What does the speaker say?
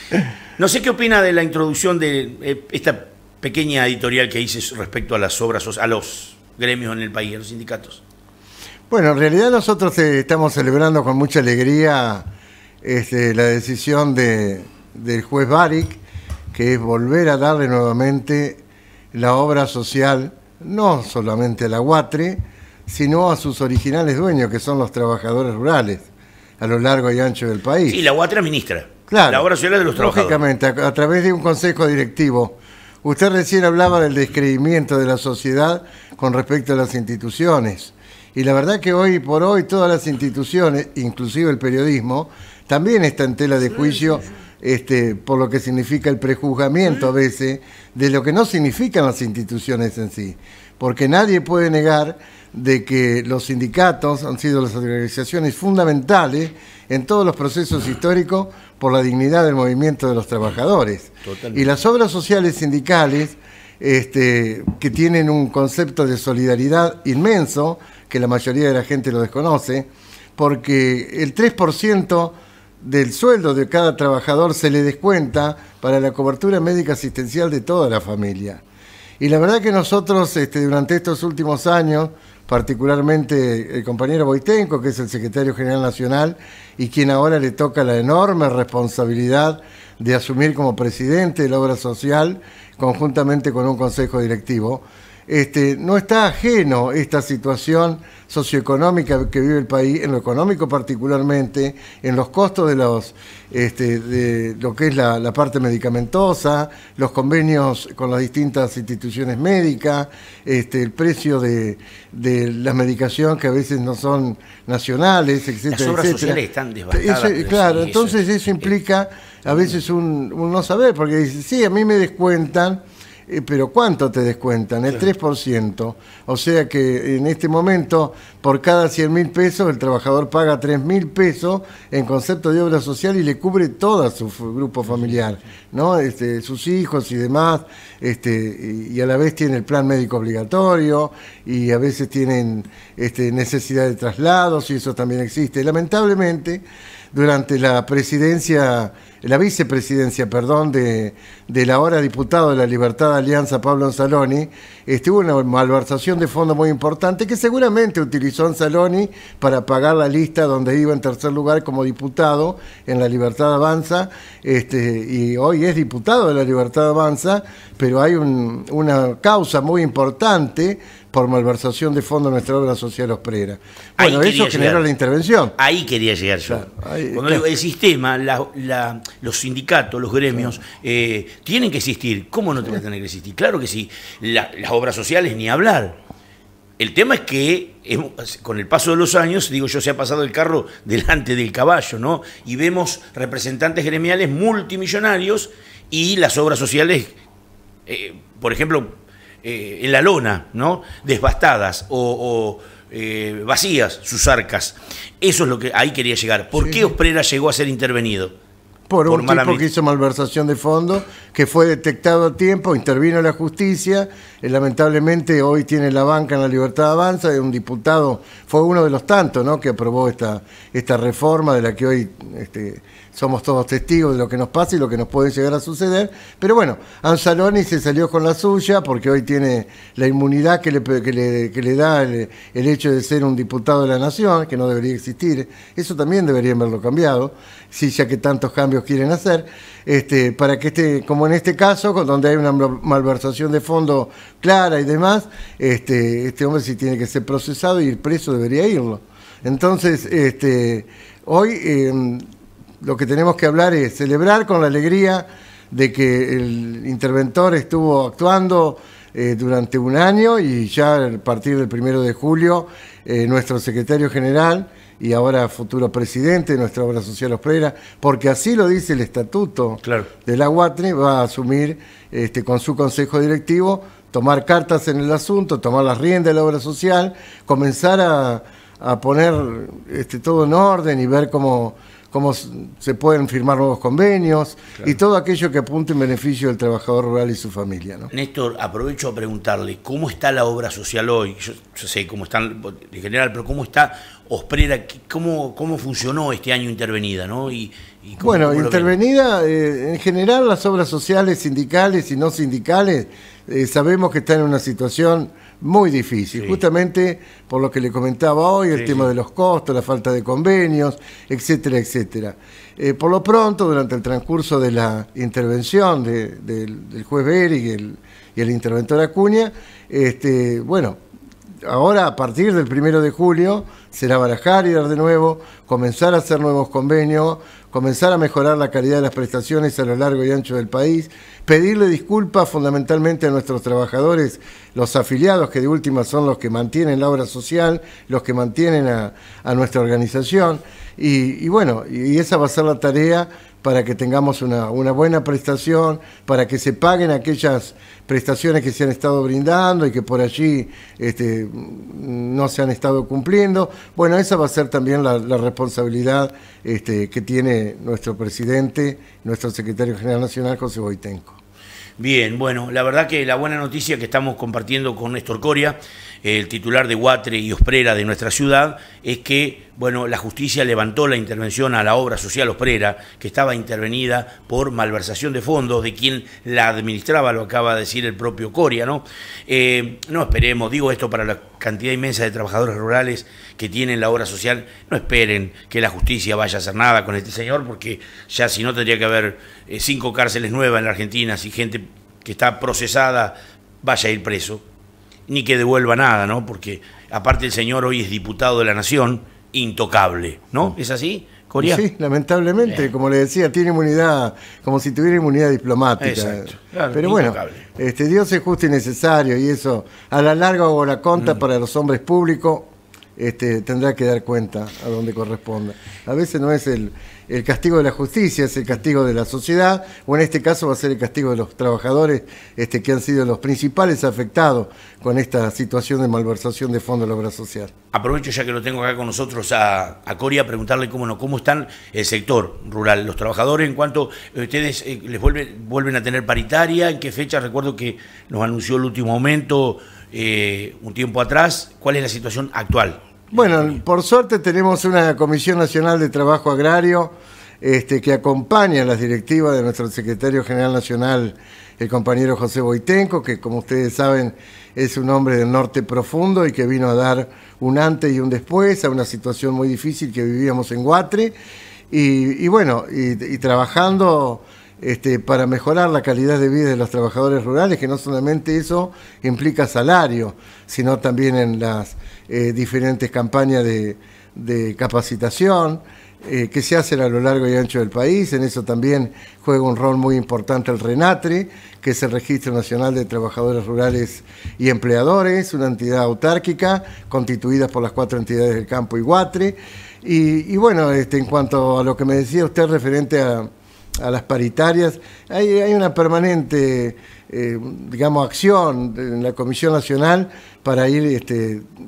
No sé qué opina de la introducción de esta pequeña editorial que hice respecto a las obras, a los gremios en el país, a los sindicatos. Bueno, en realidad nosotros eh, estamos celebrando con mucha alegría este, la decisión de, del juez Baric, que es volver a darle nuevamente la obra social, no solamente a la UATRE, sino a sus originales dueños, que son los trabajadores rurales, a lo largo y ancho del país. Sí, la UATRE administra. Claro. La obra social de los trabajadores. Lógicamente, a, a través de un consejo directivo. Usted recién hablaba del descreimiento de la sociedad con respecto a las instituciones. Y la verdad que hoy por hoy todas las instituciones, inclusive el periodismo, también está en tela de juicio este, por lo que significa el prejuzgamiento a veces de lo que no significan las instituciones en sí. Porque nadie puede negar de que los sindicatos han sido las organizaciones fundamentales en todos los procesos históricos por la dignidad del movimiento de los trabajadores. Totalmente. Y las obras sociales sindicales, este, que tienen un concepto de solidaridad inmenso, que la mayoría de la gente lo desconoce, porque el 3% del sueldo de cada trabajador se le descuenta para la cobertura médica asistencial de toda la familia. Y la verdad que nosotros este, durante estos últimos años, particularmente el compañero Boitenco, que es el secretario general nacional y quien ahora le toca la enorme responsabilidad de asumir como presidente de la obra social conjuntamente con un consejo directivo, este, no está ajeno esta situación socioeconómica que vive el país, en lo económico particularmente, en los costos de los este, de lo que es la, la, parte medicamentosa, los convenios con las distintas instituciones médicas, este, el precio de, de la medicación que a veces no son nacionales, etcétera. Las obras etcétera. sociales están devastadas. Eso, claro, entonces eso, eso implica a veces un, un no saber, porque dice, sí, a mí me descuentan eh, pero ¿cuánto te descuentan? El 3%. O sea que en este momento, por cada 100 mil pesos, el trabajador paga 3 mil pesos en concepto de obra social y le cubre todo su grupo familiar, ¿no? Este, sus hijos y demás, este, y a la vez tiene el plan médico obligatorio y a veces tienen este, necesidad de traslados y eso también existe. Lamentablemente, durante la presidencia, la vicepresidencia, perdón, de, de la ahora diputado de la Libertad de Alianza, Pablo Anzaloni, estuvo una malversación de fondos muy importante que seguramente utilizó Anzaloni para pagar la lista donde iba en tercer lugar como diputado en la Libertad Avanza, este, y hoy es diputado de la Libertad Avanza, pero hay un, una causa muy importante por malversación de fondos de nuestra obra social osprera. Bueno, Ahí eso generó llegar. la intervención. Ahí quería llegar yo. Claro, ahí- Cuando claro. digo, el sistema, la- la- los sindicatos, los gremios, eh, tienen que existir. ¿Cómo no tienen que existir? Claro que sí. La- las obras sociales, ni hablar. El tema es que con el paso de los años, digo yo, se ha pasado el carro delante del caballo, ¿no? Y vemos representantes gremiales multimillonarios y las obras sociales, eh, por ejemplo, eh, en la lona, ¿no? Devastadas o, o, eh, vacías sus arcas. Eso es lo que ahí quería llegar. ¿Por qué Osprera llegó a ser intervenido? Por, Por un tipo que hizo malversación de fondos, que fue detectado a tiempo, intervino la justicia, eh, lamentablemente hoy tiene la banca en la Libertad Avanza, es un diputado, fue uno de los tantos ¿no? que aprobó esta, esta reforma de la que hoy este, somos todos testigos de lo que nos pasa y lo que nos puede llegar a suceder. Pero bueno, Anzaloni se salió con la suya porque hoy tiene la inmunidad que le, que le, que le da el, el hecho de ser un diputado de la Nación, que no debería existir. Eso también deberían haberlo cambiado, si ya que tantos cambios quieren hacer, este, para que este, como en este caso, donde hay una mal- malversación de fondo clara y demás, este, este hombre sí tiene que ser procesado y el preso debería irlo. Entonces, este, hoy eh, lo que tenemos que hablar es celebrar con la alegría de que el interventor estuvo actuando eh, durante un año y ya a partir del primero de julio eh, nuestro secretario general y ahora futuro presidente de nuestra obra social Osprera, porque así lo dice el estatuto Claro. de la UATRE, va a asumir este, con su consejo directivo tomar cartas en el asunto, tomar las riendas de la obra social, comenzar a, poner este, todo en orden y ver cómo, cómo se pueden firmar nuevos convenios y todo aquello que apunte en beneficio del trabajador rural y su familia. Néstor, aprovecho a preguntarle, ¿cómo está la obra social hoy? Yo, sé cómo están en general, pero ¿cómo está Osprera? ¿Cómo, cómo funcionó este año intervenida? ¿no? Y, bueno, intervenida, eh, en general las obras sociales, sindicales y no sindicales, eh, sabemos que están en una situación muy difícil, justamente por lo que le comentaba hoy, el tema de los costos, la falta de convenios, etcétera, etcétera. Eh, por lo pronto, durante el transcurso de la intervención del juez Beri y el, y el interventor Acuña, este, bueno, ahora a partir del primero de julio será barajar y dar de nuevo, comenzar a hacer nuevos convenios, comenzar a mejorar la calidad de las prestaciones a lo largo y ancho del país, pedirle disculpas fundamentalmente a nuestros trabajadores, los afiliados, que de última son los que mantienen la obra social, los que mantienen a, nuestra organización. Y, bueno, y esa va a ser la tarea para que tengamos una, buena prestación, para que se paguen aquellas prestaciones que se han estado brindando y que por allí este, no se han estado cumpliendo. Bueno, esa va a ser también la, responsabilidad este, que tiene nuestro presidente, nuestro secretario general nacional, José Boitenco. Bien, bueno, la verdad que la buena noticia que estamos compartiendo con Néstor Coria, el titular de Guatre y Osprera de nuestra ciudad, es que, bueno, la justicia levantó la intervención a la obra social Osprera, que estaba intervenida por malversación de fondos de quien la administraba, lo acaba de decir el propio Coria, ¿no? Eh, no esperemos, digo esto para la cantidad inmensa de trabajadores rurales que tienen la obra social, no esperen que la justicia vaya a hacer nada con este señor, porque ya si no tendría que haber eh, cinco cárceles nuevas en la Argentina, si gente que está procesada vaya a ir preso, ni que devuelva nada, ¿no? Porque aparte el señor hoy es diputado de la Nación, intocable, ¿no? ¿Es así? Coria? Sí, lamentablemente, como le decía, tiene inmunidad, como si tuviera inmunidad diplomática. Exacto. Pero bueno, este, Dios es justo y necesario, y eso a la larga o a la conta mm. para los hombres públicos este, tendrá que dar cuenta a donde corresponda. A veces no es el, castigo de la justicia, es el castigo de la sociedad, o en este caso va a ser el castigo de los trabajadores este, que han sido los principales afectados con esta situación de malversación de fondos de la obra social. Aprovecho ya que lo tengo acá con nosotros a, a Coria, preguntarle cómo, no, cómo están el sector rural, los trabajadores, en cuanto ustedes eh, les vuelven, vuelven a tener paritaria, en qué fecha, recuerdo que nos anunció el último momento, eh, un tiempo atrás, ¿cuál es la situación actual? Bueno, por suerte tenemos una Comisión Nacional de Trabajo Agrario este, que acompaña las directivas de nuestro secretario general nacional, el compañero José Boitenco, que como ustedes saben es un hombre del norte profundo y que vino a dar un antes y un después a una situación muy difícil que vivíamos en Guatre. Y, bueno, y trabajando este, para mejorar la calidad de vida de los trabajadores rurales, que no solamente eso implica salario, sino también en las eh, diferentes campañas de, capacitación eh, que se hacen a lo largo y ancho del país. En eso también juega un rol muy importante el RENATRE, que es el Registro Nacional de Trabajadores Rurales y Empleadores, una entidad autárquica constituida por las cuatro entidades del campo y Guatre. Y, bueno, este, en cuanto a lo que me decía usted referente a a las paritarias. Hay, hay una permanente, eh, digamos, acción en la Comisión Nacional para ir este,